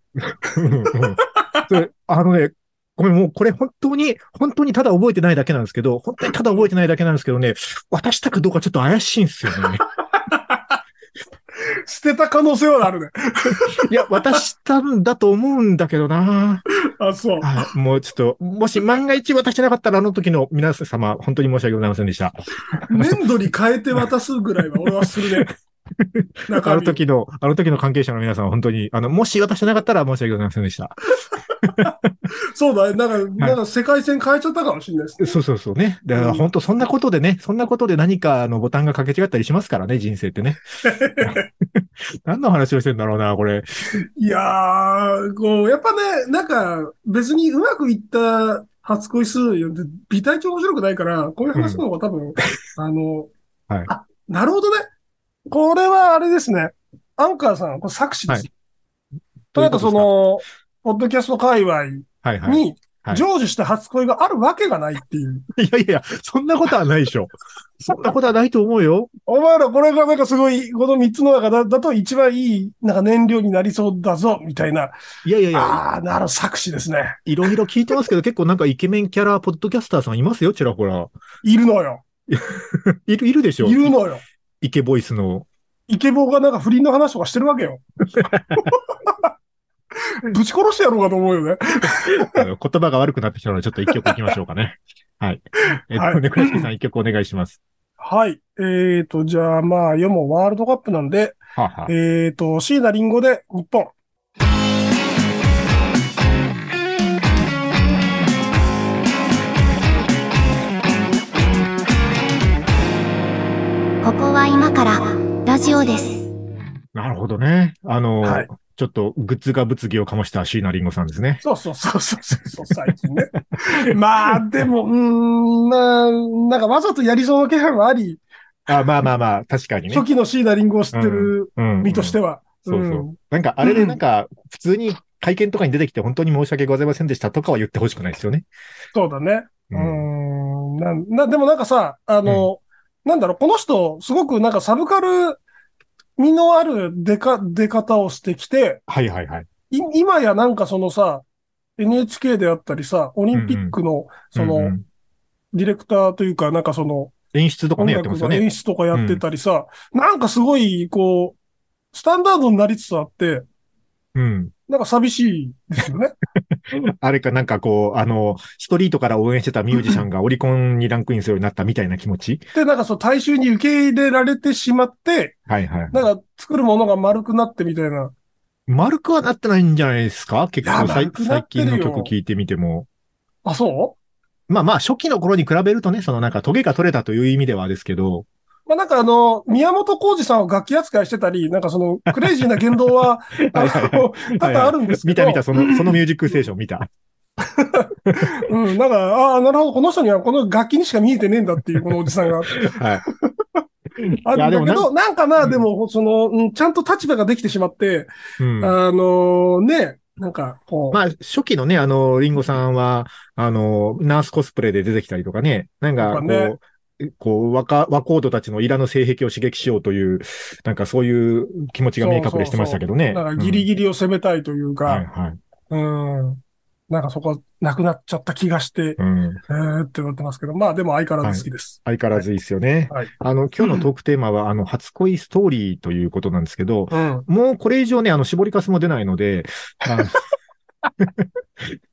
うんうんそれあのね、ごめん、もうこれ本当に、本当にただ覚えてないだけなんですけど、本当にただ覚えてないだけなんですけどね、渡したかどうかちょっと怪しいんですよね。捨てた可能性はあるね。 いや、渡したんだと思うんだけどな あ、 そう。はいもうちょっと、もし万が一渡してなかったらあの時の皆様、本当に申し訳ございませんでした。粘土に変えて渡すぐらいは俺はするね。 あ中の身。時の、あの時の関係者の皆さん、本当に、あの、もし渡してなかったら申し訳ございませんでした。そうだね。なんか、なんか世界線変えちゃったかもしれないですね。そうそうそうね。だかうらん本当そんなことでね、そんなことで何かあのボタンが掛け違ったりしますからね、人生って ね。何の話をしてんだろうな、これ。いやー、こう、やっぱね、なんか、別にうまくいった初恋数より、美体調面白くないから、こういう話の方が多分、あの、はいあ、なるほどね。これはあれですね。アンカーさん、これ作詞です。どういなうんことでかそすか、の、ポッドキャスト界隈に、はいはい。はい成就した初恋があるわけがないっていう。いやいやいや、そんなことはないでしょ。 そんなことはないと思うよ。お前らこれがなんかすごい、この3つの中だだと一番いい、なんか燃料になりそうだぞ、みたいな。いやいやいや、ああ、なるほど、作詞ですね。いろいろ聞いてますけど、結構なんかイケメンキャラ、ポッドキャスターさんいますよ、ちらほら。いるのよ。いる、いるでしょいるのよ。イケボイスの。イケボーがなんか不倫の話とかしてるわ けよ。ぶち殺してやろうかと思うよね。あ の言葉が悪くなってきたので、ちょっと一曲いきましょうかね。はい。えっと、ね、倉敷さん一曲お願いします。はい。えーと、じゃあまあ、世もワールドカップなんで、はあはあえーと、椎名林檎で日本。ここは今からラジオです。なるほどね。あの、はいちょっとグッズが物議を醸した椎名林檎さんですね。そうそうそうそうそう、最 近ね。まあ、でも、うーん、まあ、なんかわざとやりそうな気配はあり、あまあまあまあ、確かにね初。期の椎名林檎を知ってるうん身としては。そうそうんなんかあれでなんか、普通に会見とかに出てきて本当に申し訳ございませんでしたとかは言ってほしくないですよね。そうだね。うーうんん、なんな、でもなんかさ、あの、なんだろう、この人、すごくなんかサブカル味のある出か、出方をしてきて、はいはいはい。い今やなんかそのさ、NHK であったりさ、オリンピックの、そうんうの、んディレクターというか、なんかその、演出とか音ね、やってま楽すよのね。演出とかやってたりさ、なんかすごい、こう、スタンダードになりつつあって、うん。なんか寂しいです よね。あれかなんかこう、あの、ストリートから応援してたミュージシャンがオリコンにランクインするようになったみたいな気持ち。で、なんかそう、大衆に受け入れられてしまって、はいはい。なんか作るものが丸くなってみたいな。丸くはなってないんじゃないですか結いや構さい丸くな最ってる近よの曲聴いてみても。あ、そうまあまあ、初期の頃に比べるとね、そのなんかトゲが取れたという意味ではですけど、まあ、なんかあの、宮本浩二さんを楽器扱いしてたり、なんかその、クレイジーな言 動は、あはいはいの、多々あるんですけ見ど、た見た、その、そのミュージックステーション見た。うん、なんか、ああ、なるほど、この人にはこの楽器にしか見えてねえんだっていう、このおじさんがはい。あいやでるもんなだけど、なんかまあ、でも、その、うん、ちゃんと立場ができてしまって、うん、あの、ね、なんか、こう、まあ、初期のね、あの、リンゴさんは、あの、ナースコスプレで出てきたりとかね、なんかこう、とかねこう、若、若人たちのイラの性癖を刺激しようという、なんかそういう気持ちが明確でしてましたけどね。なんかギリギリを攻めたいといううんはいか、はい。うん、なんかそこ、なくなっちゃった気がして、うん。えーってなってますけど、まあ、でも相変わらず好きです。相変わらずいいですよね。はいあの、今日のトークテーマは、あの、初恋ストーリーということなんですけど、うん。もうこれ以上ね、あの、絞りかすも出ないので、あの